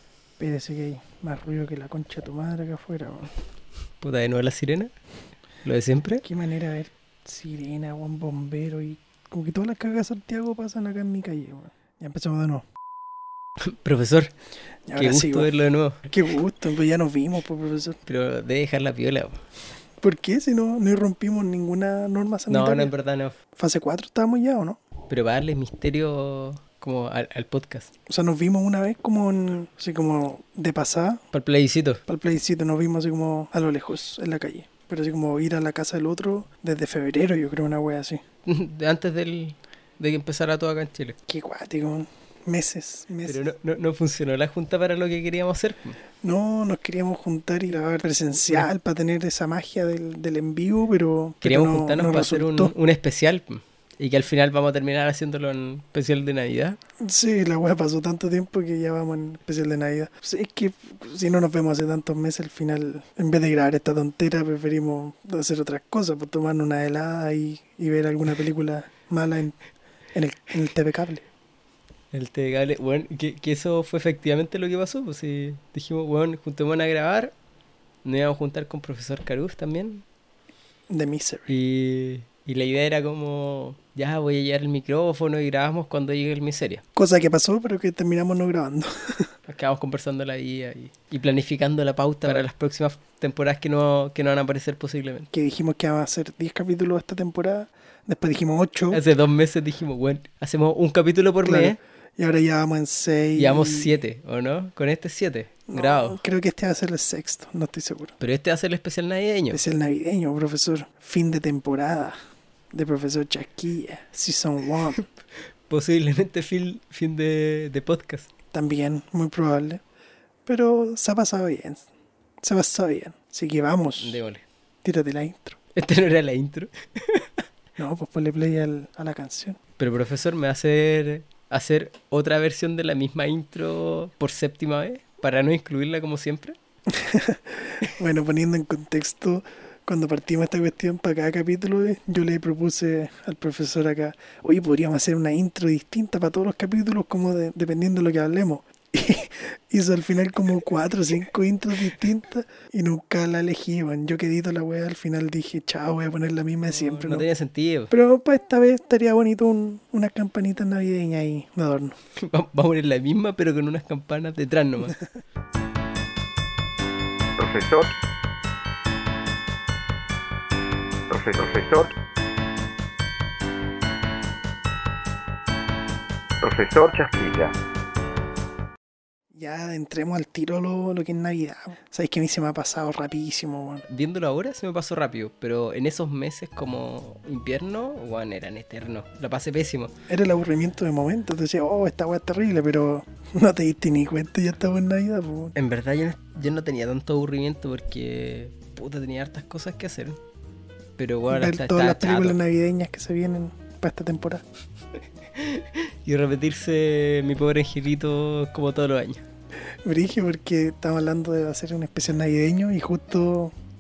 Espérese que hay más ruido que la concha de tu madre acá afuera. weón. Puta, de nuevo la sirena. Lo de siempre. Qué manera de ver sirena, weón, bombero y. Como que todas las cagas de Santiago pasan acá en mi calle, weón. Ya empezamos de nuevo. Profesor, Y qué ahora gusto sí, weón. verlo de nuevo. Qué gusto, pues ya nos vimos, pues, profesor. Pero debe dejar la piola. po. ¿Por qué si no, no rompimos ninguna norma sanitaria? No, no, en verdad no. Fase 4 estábamos ya, ¿o no? Pero para darle misterio como al, al podcast. O sea, nos vimos una vez como en, así como de pasada, Para el plebiscito. para el plebiscito, nos vimos así como a lo lejos, en la calle. Pero así como ir a la casa del otro desde febrero, yo creo, una wea así. Antes del, de que empezara todo acá en Chile. Qué guático, meses, meses. Pero no, no, no funcionó la junta para lo que queríamos hacer. po. No, nos queríamos juntar y grabar presencial para tener esa magia del, del en vivo, pero. pero Queríamos no- juntarnos no para hacer un, resultó. un especial. po. Y que al final vamos a terminar haciéndolo en especial de Navidad. Sí, la wea pasó tanto tiempo que ya vamos en especial de Navidad. Sí, es que si no nos vemos hace tantos meses, al final, en vez de grabar esta tontera, preferimos hacer otras cosas, pues tomar una helada y, y ver alguna película mala en, en el, en el TV cable. El té de cable, bueno, que, que eso fue efectivamente lo que pasó. Pues sí, dijimos, bueno, juntémonos a grabar. Nos íbamos a juntar con profesor Caruz también. The Misery. Y, y la idea era como, ya voy a llevar el micrófono y grabamos cuando llegue el miseria. Cosa que pasó, pero que terminamos no grabando. Nos quedamos conversando la guía y, y planificando la pauta para las próximas temporadas que no, que no van a aparecer posiblemente. Que dijimos que iba a ser 10 capítulos esta temporada, después dijimos 8. Hace dos meses dijimos, bueno, hacemos un capítulo por Claro. mes. Y ahora ya vamos en 6. Llevamos siete, ¿o no? Con este siete grabados. Creo que este va a ser el sexto, no estoy seguro. Pero este va a ser el especial navideño. Es el navideño, profesor. Fin de temporada de profesor Chaquilla, Season 1. Posiblemente fin, fin de, de podcast. También, muy probable. Pero se ha pasado bien. Se ha pasado bien. Así que vamos. Démosle. Tírate la intro. Este no era la intro. No, pues ponle play al- a la canción. Pero profesor, ¿me va a hacer, hacer otra versión de la misma intro por séptima vez? Para no incluirla como siempre. Bueno, poniendo en contexto, cuando partimos esta cuestión para cada capítulo, eh, yo le propuse al profesor acá, oye, podríamos hacer una intro distinta para todos los capítulos, como de- dependiendo de lo que hablemos. Y hizo al final como cuatro o cinco intros distintas y nunca la elegí, weón. Yo que edito la weá, al final dije, chao, voy a poner la misma de siempre. no, ¿no? tenía sentido. Pero para esta vez estaría bonito un, unas campanitas navideñas ahí de adorno. Va- Vamos a poner la misma, pero con unas campanas detrás nomás. Profesor. Profe- Profesor. Profesor Chasquilla. Ya entremos al tiro lo, lo que es Navidad. Sabéis que a mí se me ha pasado rapidísimo, weón. Viéndolo ahora se me pasó rápido, pero en esos meses como invierno, bueno, eran eternos. La pasé pésimo. Era el aburrimiento de momento, te decía, oh, esta weá es terrible, pero no te diste ni cuenta y ya estamos en Navidad, po. En verdad yo no, yo no tenía tanto aburrimiento porque puta tenía hartas cosas que hacer. Pero bueno, Ver está, todas las está chato. películas navideñas que se vienen para esta temporada. Y repetirse mi pobre angelito como todos los años. Brigio, porque estamos hablando de hacer un especial navideño y justo